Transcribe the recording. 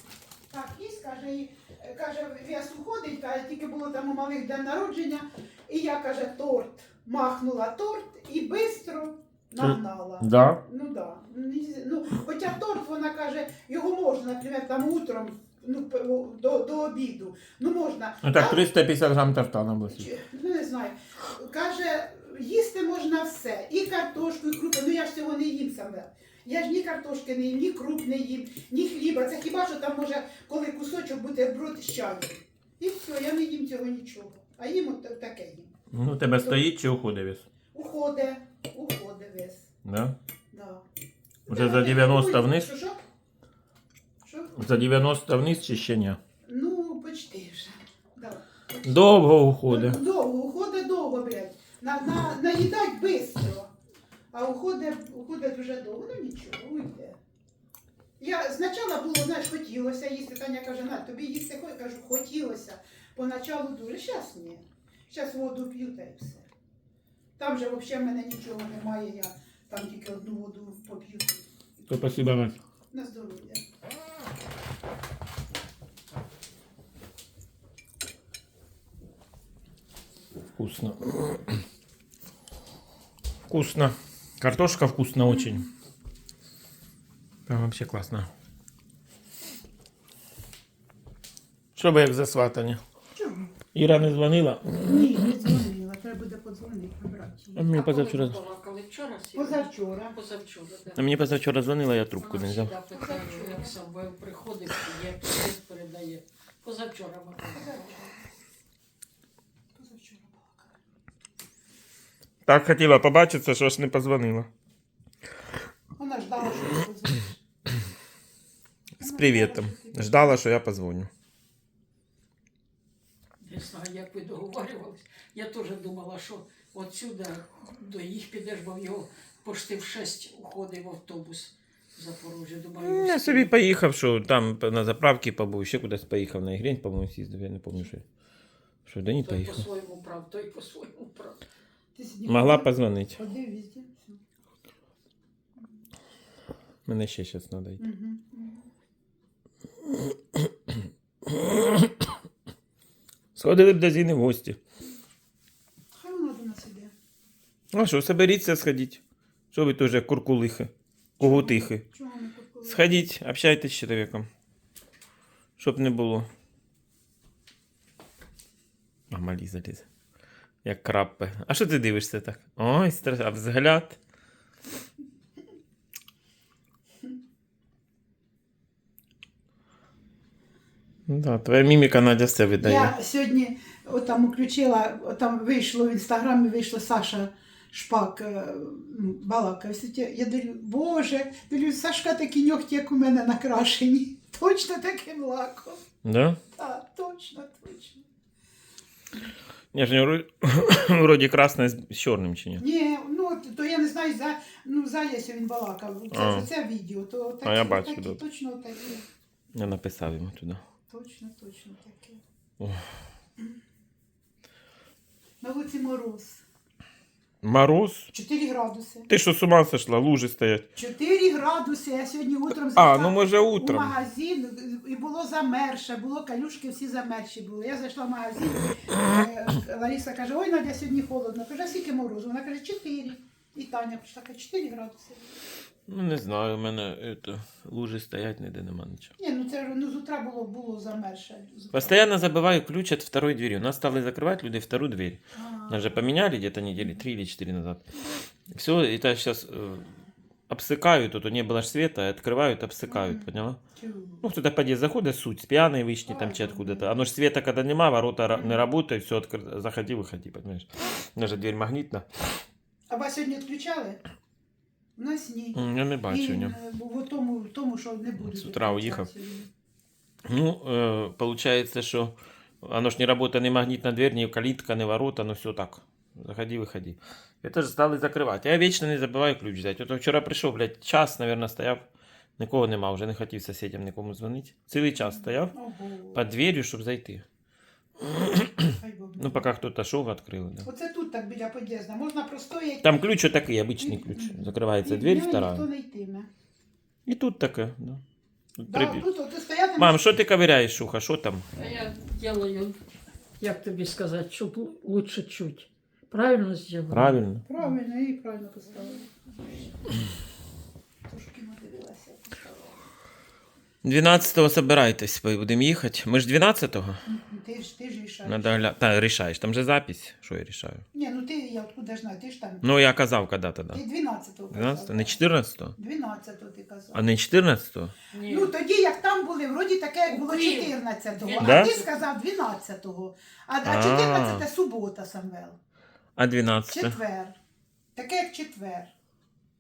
Так, їсть, каже, і каже, вес уходить, каже, тільки було там у малих день народження, і я каже, торт. Махнула торт і бистро нагнала. Да. Ну да. Ну, хоча торт, вона каже, його можна, наприклад, там утром, ну, до, до обіду. Ну можна. Ну так 350 грам торта на чи- Ну не знаю. Каже, їсти можна все. І картошку, і крупи. Ну я ж цього не їм саме. Я ж ні картошки не їм, ні круп не їм, ні хліба. Це хіба що там може, коли кусочок бутерброд з чаєм. І все, я не їм цього нічого. А їм от таке їм. Ну тебе стоїть чи уходить вес? Уходе, уходе вес. Да? Да. Вже за 90 вниз? Що, що? Що? За 90 вниз чи ще ні? Ну, почти вже. Да. Довго уходить. Ну, Довго, уходить довго, блядь. На, на, наїдать бистро. А уходить, уходить дуже довго, ну нічого, уйде. Я спочатку було, знаєш, хотілося їсти. Таня каже, на, тобі їсти кажу, хотілося. Поначалу дуже. Зараз ні. Зараз воду п'ю та й все. Там же взагалі в мене нічого немає, я там тільки одну воду поп'ю. То спасибо, Надь. На здоров'я. Вкусно. Вкусно. Картошка вкусно очень. Прям вообще классно. Що ви як засватані? Іра не дзвонила? Ні, не дзвонила, треба буде подзвонити, А побрати. мені позавчора. А дз- Коли вчора сіли? Позавчора. Позавчора, так. А мені позавчора дзвонила, я трубку не взяв. Вона завжди питає, як Сам, приходить, я привіт передає. Позавчора Макар. Позавчора. Так хотіла побачитися, що ж не позвонила. Вона ждала, що я позвоню. З привітом. Ждала, що я позвоню. Не знаю, як ви договарювались. Я теж думала, що отсюди до їх підеш, бо в його пошти в 6 уходив автобус в Запорожжя. Думаю, Я собі поїхав, що там на заправці побув, ще кудись поїхав на Ігрень, по-моєму, з'їздив, я не пам'ятаю, що. Що, да не той поїхав. по-своєму прав, той по-своєму прав. Ти сидів, Могла позвонити. Везде. Мене ще зараз треба йти. Мгм. Сходили б до Зіни в гості. Хай вона до нас іде. А що, соберіться сходіть. Що ви теж куркулихи, когутихи. Чого ми купили? Сходіть, общайтесь з чоловіком. Щоб не було. Мама лізе лізе. Як краппе. А що ти дивишся так? Ой, страш... а взгляд. Да, твоя міміка Надя все видає. Я сьогодні отам включила, там вийшло в інстаграмі, вийшла Саша Шпак е, ну, балакав. Я дивлю, боже, дивлю, Сашка такі ногті, як у мене накрашені. Точно таким лаком. Да? Так, точно, точно. Ні, ж вроді, вроді красне з чорним чи ні? Ні, ну то я не знаю, за, ну, за Ясю він балакав. Це, це, це відео, то такі, я бачу, такі, добре. точно такі. Я написав йому туди. Точно, точно таке. Ох. На вулиці мороз. Мороз? 4 градуси. Ти що з ума сошла? Лужи стоять. 4 градуси. Я сьогодні утром А, ну може у магазин і було замерше, було калюшки всі замерші були. Я зайшла в магазин. е, Лариса каже, ой, Надя, сьогодні холодно. Каже, скільки морозу? Вона каже, 4. І Таня прийшла, каже, 4 градуси. Ну, не знаю, у мене е, это, лужі стоять, ніде нема нічого. Ні, ну це ну, з утра було, було замерше. Постоянно забываю ключ от второй двери. У нас стали закрывать люди вторую дверь. Нас же поменяли где-то недели три или четыре назад. Все, это сейчас э, е, обсыкают, тут не было ж света, открывают, обсыкают, Мгм. поняла? Ну, кто-то подъезд заходит, суть, пьяные вышли там, че откуда-то. Оно ж света когда нема, ворота не работают, все открыто, заходи, выходи, понимаешь? У нас же дверь магнитна. А вас сьогодні відключали? У нас ні. Я не бачу. Він е, був у тому, тому, що не буде. З утра уїхав. Ну, е, виходить, що воно ж не працює ні магнітна дверь, ні калітка, ні ворота, ну все так. Заходи, виходи. Это же стали закривати. Я вечно не забываю ключ взять. От вчора пришел, блядь, час, наверное, стояв. никого нема, уже не хотів соседям нікому дзвонити. Цілий час стояв під дверью, щоб зайти. Хай Бог Ну, поки хтось шов, відкрили. Да. Оце тут так біля під'їзду. Можна простояти. Там ключ отакий, обичний ключ. Закривається дверь, вторая. Ніхто не йтиме. І тут таке, да. Тут Да, тут от, стояти Мам, що ти ковиряєш, Шуха, що там? А я делаю, як тобі сказати, щоб лучше чуть. Правильно зробила? Правильно. Правильно, і правильно поставила. Трошки надивилася. 12-го собирайтесь, будемо їхати. Ми ж 12-го. Ти ж ти ж рішаєш. Надо. Та, рішаєш. Там же запись, що я рішаю. Ні, ну ти, я откуда ж знаю, ти ж там. Ну, я казав, коли тоді. Ти 12-го 12 казав. Не 14-го? 12-го ти казав. А не 14-го? Ні. Ну тоді, як там були, вроді таке, як було У 14-го, Да? а ти сказав 12-го. А, а А. 14 субота, Самвел. А 12 Четвер. Таке як четвер.